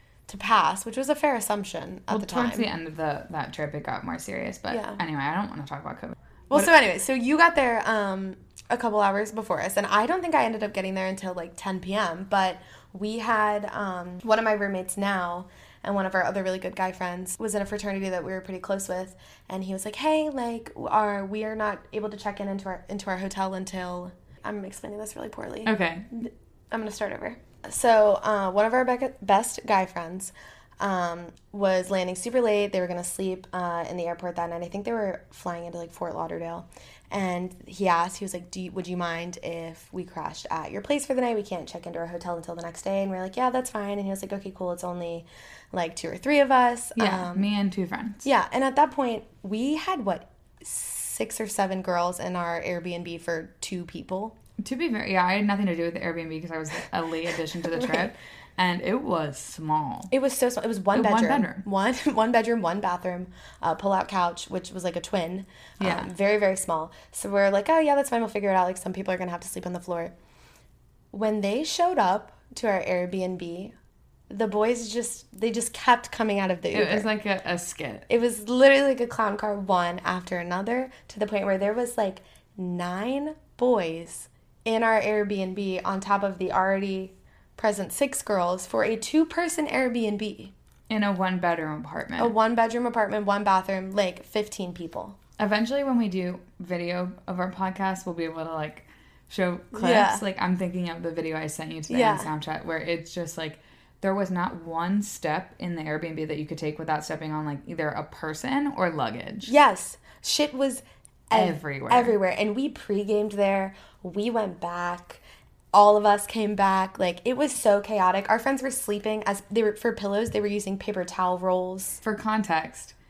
to pass, which was a fair assumption at the time. Towards the end of the that trip it got more serious. But Yeah. anyway, I don't want to talk about COVID. Well, so anyway, so you got there um, a couple hours before us, and I don't think I ended up getting there until like 10 p.m. But we had um, one of my roommates now and one of our other really good guy friends was in a fraternity that we were pretty close with, and he was like, "Hey, like, our we are not able to check in into our into our hotel until." I'm explaining this really poorly. Okay. I'm gonna start over. So uh, one of our bec- best guy friends um, was landing super late. They were gonna sleep uh, in the airport that night. I think they were flying into like Fort Lauderdale, and he asked. He was like, Do you, "Would you mind if we crashed at your place for the night? We can't check into our hotel until the next day." And we are like, "Yeah, that's fine." And he was like, "Okay, cool. It's only like two or three of us." Uh, Yeah. me and two friends. Yeah, and at that point, we had what six or seven girls in our Airbnb for two people. To be fair, yeah, I had nothing to do with the Airbnb because I was a late addition to the trip. and it was small. It was so small. It was one One bedroom, bedroom. one one bedroom, one bathroom, uh, pull-out couch, which was like a twin. Yeah. um, very very small. So we're like, oh yeah, that's fine. We'll figure it out. Like some people are gonna have to sleep on the floor. When they showed up to our Airbnb, the boys just they just kept coming out of the Uber. It was like a, a skit. It was literally like a clown car, one after another, to the point where there was like nine boys in our Airbnb on top of the already present six girls for a two-person Airbnb, in a one bedroom a apartment. one-bedroom apartment, one bathroom, like 15 people. Eventually, when we do video of our podcast, we'll be able to like show clips. Yeah. Like I'm thinking of the video I sent you today Yeah. on Snapchat, where it's just like there was not one step in the Airbnb that you could take without stepping on like either a person or luggage. Yes, shit was ev- Everywhere. everywhere, and we pre-gamed there. We went back. All of us came back. Like it was so chaotic. Our friends were sleeping as they were for pillows. They were using paper towel rolls. For context,